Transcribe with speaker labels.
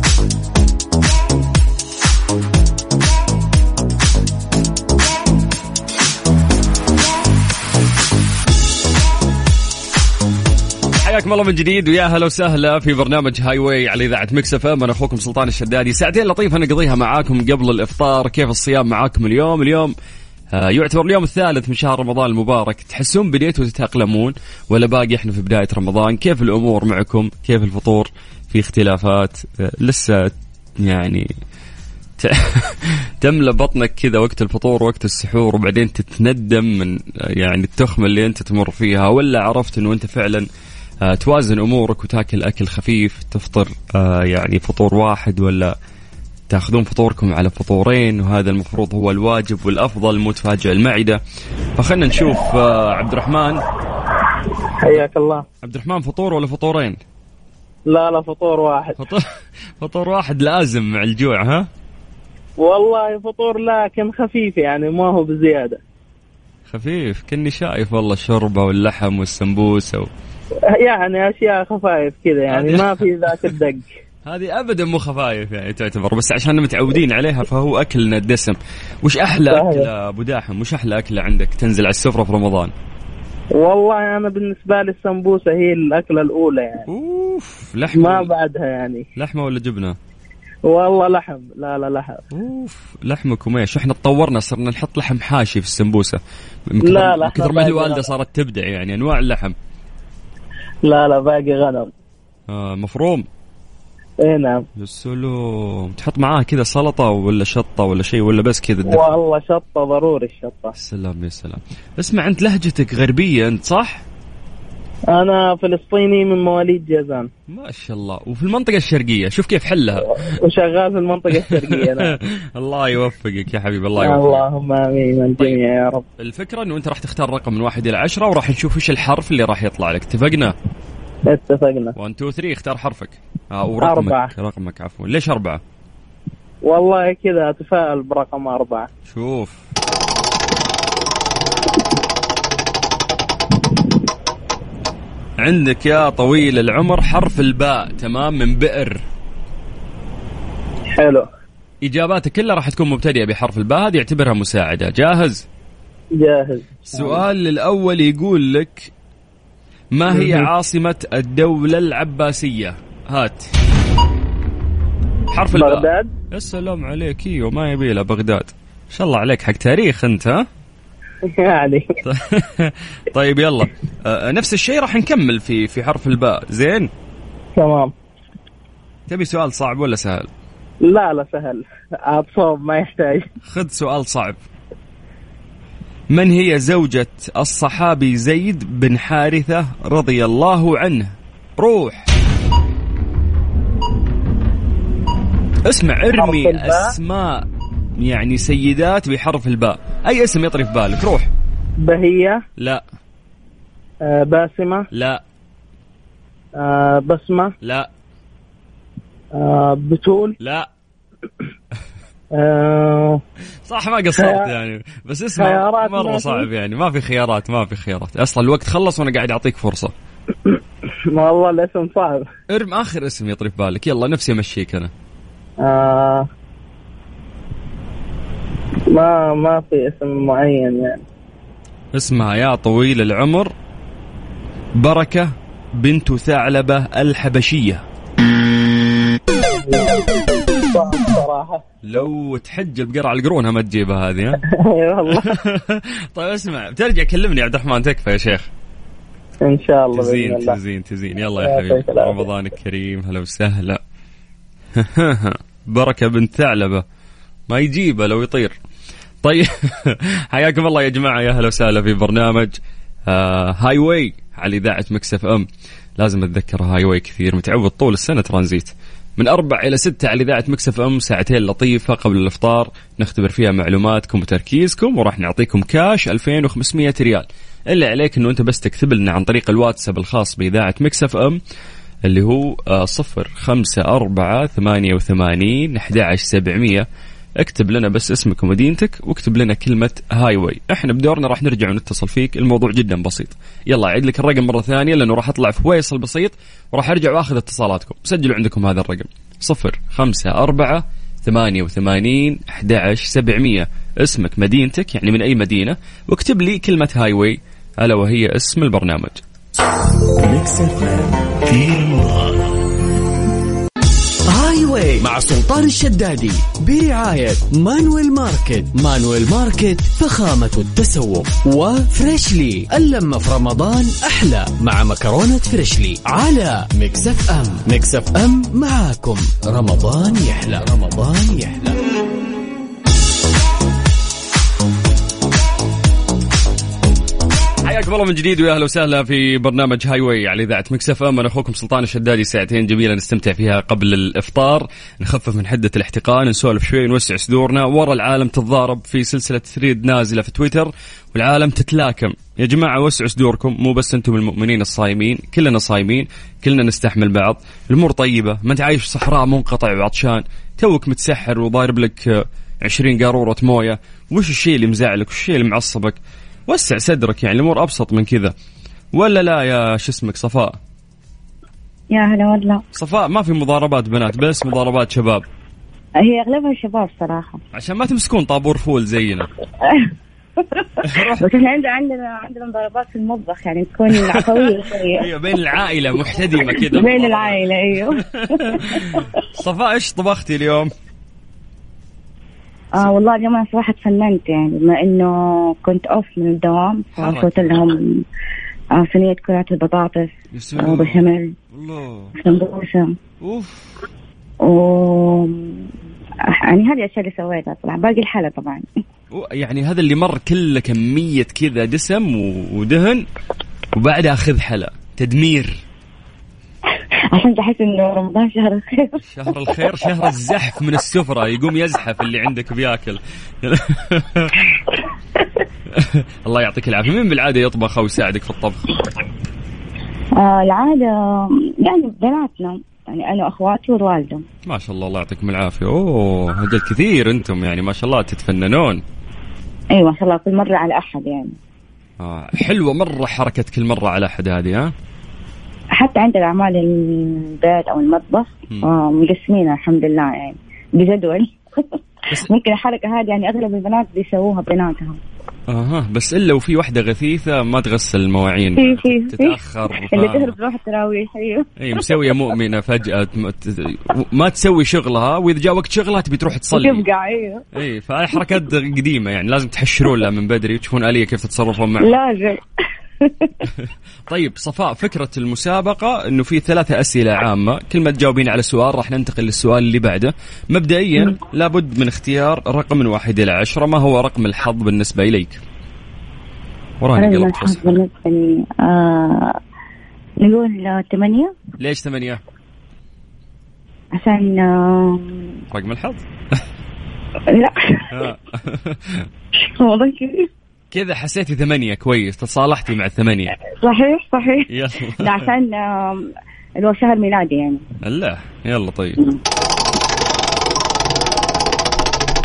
Speaker 1: حياكم الله من جديد ويا هلا وسهلا في برنامج هاي واي على اذاعه مكس اف ام انا اخوكم سلطان الشدادي ساعتين لطيفه نقضيها معاكم قبل الافطار كيف الصيام معاكم اليوم اليوم آه، يعتبر اليوم الثالث من شهر رمضان المبارك تحسون بديتوا تتأقلمون ولا باقي احنا في بداية رمضان كيف الأمور معكم كيف الفطور في اختلافات آه، لسه يعني ت- تملى بطنك كذا وقت الفطور وقت السحور وبعدين تتندم من يعني التخمة اللي انت تمر فيها ولا عرفت انه انت فعلا آه، توازن امورك وتاكل اكل خفيف تفطر آه، يعني فطور واحد ولا تاخذون فطوركم على فطورين وهذا المفروض هو الواجب والافضل مو تفاجئ المعده فخلنا نشوف آه، عبد الرحمن
Speaker 2: حياك الله
Speaker 1: عبد الرحمن فطور ولا فطورين
Speaker 2: لا لا فطور واحد
Speaker 1: فطور فطور واحد لازم مع الجوع ها
Speaker 2: والله فطور لكن خفيف يعني ما هو بزيادة
Speaker 1: خفيف كني شايف والله الشوربه واللحم والسمبوسه و...
Speaker 2: يعني أشياء خفايف كذا يعني ما في ذاك الدق
Speaker 1: هذه ابدا مو خفايف يعني تعتبر بس عشان متعودين عليها فهو اكلنا الدسم وش احلى
Speaker 2: صحيح.
Speaker 1: اكله ابو داحم وش احلى اكله عندك تنزل على السفره في رمضان
Speaker 2: والله أنا بالنسبة لي السمبوسة هي الأكلة الأولى يعني
Speaker 1: اوف لحمه
Speaker 2: ما
Speaker 1: ولا-
Speaker 2: بعدها يعني
Speaker 1: لحمه ولا جبنه
Speaker 2: والله لحم لا لا لحم
Speaker 1: اوف لحم كوميش احنا تطورنا صرنا نحط لحم حاشي في السمبوسه من كثر-
Speaker 2: لا، لا،
Speaker 1: من
Speaker 2: إحنا
Speaker 1: كثر ما
Speaker 2: باقي
Speaker 1: الوالده
Speaker 2: لا.
Speaker 1: صارت تبدع يعني انواع اللحم
Speaker 2: لا لا باقي غنم
Speaker 1: آه مفروم
Speaker 2: اي نعم
Speaker 1: يا سلام تحط معاه كذا سلطه ولا شطه ولا شيء ولا بس كذا الدفع.
Speaker 2: والله شطة ضروري الشطة
Speaker 1: يا سلام يا سلام اسمع انت لهجتك غربيه انت صح
Speaker 2: أنا فلسطيني من مواليد جازان
Speaker 1: ما شاء الله وفي المنطقه الشرقيه شوف كيف حلها
Speaker 2: وشغال في المنطقة الشرقية أنا
Speaker 1: الله يوفقك يا حبيبي الله يوفقك
Speaker 2: اللهم آمين الجميع يا رب
Speaker 1: الفكره انه انت راح تختار رقم من واحد الى عشرة وراح نشوف وش الحرف اللي راح يطلع لك اتفقنا
Speaker 2: اتفقنا
Speaker 1: 1 2 3 اختار حرفك آه ورقمك
Speaker 2: أربعة.
Speaker 1: رقمك عفوا ليش أربعة؟
Speaker 2: والله كذا أتفائل برقم أربعة
Speaker 1: شوف عندك يا طويل العمر حرف الباء تمام من بئر
Speaker 2: حلو
Speaker 1: إجاباتك كلها راح تكون مبتدئة بحرف الباء هذه اعتبرها مساعدة جاهز
Speaker 2: جاهز
Speaker 1: السؤال الأول يقول لك ما هي عاصمة الدولة العباسية هات حرف الباء
Speaker 2: بغداد
Speaker 1: يا سلام عليك ايوه ما يبي له بغداد ان شاء الله عليك حق تاريخ انت ها
Speaker 2: يعني
Speaker 1: طيب يلا آه، نفس الشيء راح نكمل في في حرف الباء زين
Speaker 2: تمام
Speaker 1: تبي سؤال صعب ولا سهل
Speaker 2: لا لا سهل عاد صوب ما يحتاج
Speaker 1: خذ سؤال صعب من هي زوجة الصحابي زيد بن حارثة رضي الله عنه روح اسمع ارمي
Speaker 2: الباء.
Speaker 1: اسماء يعني سيدات بحرف الباء اي اسم يطري في بالك روح
Speaker 2: بهية
Speaker 1: لا
Speaker 2: آه، باسمة
Speaker 1: لا
Speaker 2: آه، بسمة
Speaker 1: لا
Speaker 2: آه، بتول
Speaker 1: لا
Speaker 2: آه،
Speaker 1: صح ما قصرت يعني بس اسمع
Speaker 2: خيارات ما
Speaker 1: مره
Speaker 2: في.
Speaker 1: صعب يعني ما في خيارات ما في خيارات اصلا الوقت خلص وانا قاعد اعطيك فرصه
Speaker 2: والله الاسم صعب
Speaker 1: ارم اخر اسم يطري في بالك يلا نفسي امشيك انا
Speaker 2: آه، ما ما في اسم معين يعني
Speaker 1: اسمها يا طويل العمر بركه بنت ثعلبه الحبشيه
Speaker 2: صعب صراحة
Speaker 1: لو تحج بقرع القرون ما تجيبها هذه ها؟
Speaker 2: اي والله
Speaker 1: طيب اسمع بترجع كلمني يا عبد الرحمن تكفى يا شيخ
Speaker 2: ان شاء الله باذن
Speaker 1: تزين
Speaker 2: الله
Speaker 1: تزين تزين يلا يا
Speaker 2: يعطيك
Speaker 1: حبيبي
Speaker 2: العافية.
Speaker 1: رمضانك كريم هلا وسهلا بركة بنت ثعلبة ما يجيبه لو يطير طيب حياكم الله يا جماعة يا هلا وسهلا في برنامج آه هاي واي على اذاعه مكسف ام لازم اتذكر هاي واي كثير متعود طول السنه ترانزيت من أربع إلى ستة على إذاعة مكسف أم ساعتين لطيفة قبل الإفطار نختبر فيها معلوماتكم وتركيزكم وراح نعطيكم كاش 2500 ريال إلا عليك أنه أنت بس تكتب لنا عن طريق الواتساب الخاص بإذاعة مكسف أم اللي هو آه، صفر خمسة أربعة ثمانية وثمانين أحد عشر سبعمية اكتب لنا بس اسمك ومدينتك واكتب لنا كلمة هاي واي احنا بدورنا راح نرجع ونتصل فيك الموضوع جدا بسيط يلا اعيد لك الرقم مرة ثانية لانه راح اطلع في فيصل بسيط وراح ارجع واخذ اتصالاتكم سجلوا عندكم هذا الرقم صفر خمسة أربعة ثمانية وثمانين أحد عشر سبعمية اسمك مدينتك يعني من أي مدينة واكتب لي كلمة هاي واي ألا وهي اسم البرنامج
Speaker 3: ميكس اف ام هاي واي مع سلطان الشدادي برعاية مانويل ماركت مانويل ماركت فخامة التسوق وفريشلي اللمة في رمضان أحلى مع مكرونة فريشلي على ميكس اف ام ميكس اف ام معاكم رمضان يحلى رمضان يحلى
Speaker 1: حياكم الله من جديد ويا اهلا وسهلا في برنامج هاي واي على اذاعه مكسف ام انا اخوكم سلطان الشدادي ساعتين جميله نستمتع فيها قبل الافطار نخفف من حده الاحتقان نسولف شوي نوسع صدورنا ورا العالم تتضارب في سلسله ثريد نازله في تويتر والعالم تتلاكم يا جماعه وسعوا صدوركم مو بس انتم المؤمنين الصايمين كلنا صايمين كلنا نستحمل بعض الامور طيبه ما انت عايش في صحراء منقطع وعطشان توك متسحر وضارب لك آه، 20 قاروره مويه وش الشيء اللي مزعلك وش الشيء اللي معصبك وسع صدرك يعني الامور ابسط من كذا ولا لا يا شو اسمك صفاء
Speaker 4: يا هلا والله
Speaker 1: صفاء ما في مضاربات بنات بس مضاربات شباب
Speaker 4: هي اغلبها شباب صراحه
Speaker 1: عشان ما تمسكون طابور فول زينا
Speaker 4: بس احنا عندنا عندنا عندنا مضاربات في المطبخ يعني تكون عفويه شويه
Speaker 1: ايوه بين العائله محتدمه كذا
Speaker 4: بين العائله ايوه
Speaker 1: صفاء ايش طبختي اليوم؟
Speaker 4: آه والله اليوم انا صراحه تفننت يعني بما انه كنت اوف من الدوام
Speaker 1: حرك.
Speaker 4: فسويت لهم آه صينيه كرات البطاطس
Speaker 1: يا
Speaker 4: آه
Speaker 1: سلام
Speaker 4: بشاميل
Speaker 1: الله
Speaker 4: سمبوسه
Speaker 1: اوف
Speaker 4: و يعني هذه الاشياء اللي سويتها طبعا باقي الحلا طبعا
Speaker 1: أو- يعني هذا اللي مر كله كميه كذا دسم و- ودهن وبعدها اخذ حلا تدمير
Speaker 4: عشان تحس انه رمضان شهر الخير
Speaker 1: شهر الخير شهر الزحف من السفرة يقوم يزحف اللي عندك بياكل الله يعطيك العافية مين بالعادة يطبخ أو يساعدك في الطبخ
Speaker 4: آه العاده يعني بناتنا يعني انا واخواتي والوالده
Speaker 1: ما شاء الله الله يعطيكم العافية أوه هجل كثير أنتم يعني ما شاء الله تتفننون
Speaker 4: ايوه ما شاء الله كل مره على احد يعني
Speaker 1: آه حلوة مرة حركة كل مرة على أحد هذه ها
Speaker 4: حتى عندنا اعمال البيت او المطبخ
Speaker 1: مم.
Speaker 4: آه، مقسمينها الحمد لله يعني بجدول ممكن الحركه هذه يعني اغلب البنات بيسووها بناتها
Speaker 1: اها بس الا وفي واحده غثيثه ما تغسل المواعين
Speaker 4: في في في
Speaker 1: تتاخر
Speaker 4: اللي
Speaker 1: آه.
Speaker 4: تهرب تروح التراويح ايوه
Speaker 1: اي مسويه مؤمنه فجاه تم- ت- ما تسوي شغلها واذا جاء وقت شغلها تبي تروح تصلي
Speaker 4: تبقى ايوه
Speaker 1: اي فهي حركات قديمه يعني لازم تحشرون لها من بدري وتشوفون اليه كيف تتصرفون معها
Speaker 4: لازم
Speaker 1: طيب صفاء فكره المسابقه انه في ثلاثه اسئله عامه كل ما تجاوبين على سؤال راح ننتقل للسؤال اللي بعده مبدئيا لابد من اختيار رقم من واحد الى عشره ما هو رقم الحظ بالنسبه اليك وراني
Speaker 4: رقم
Speaker 1: قلبت
Speaker 4: الحظ
Speaker 1: طيب، فصل.
Speaker 4: بالنسبه لي آه، نقول ثمانية
Speaker 1: ليش ثمانيه
Speaker 4: عشان آه،
Speaker 1: رقم الحظ
Speaker 4: لا
Speaker 1: آه.
Speaker 4: والله كذا.
Speaker 1: كذا حسيتي ثمانيه كويس تصالحتي مع الثمانيه
Speaker 4: صحيح صحيح لا
Speaker 1: يلا
Speaker 4: عشان آه، اللي هو شهر ميلادي يعني
Speaker 1: لا يلا طيب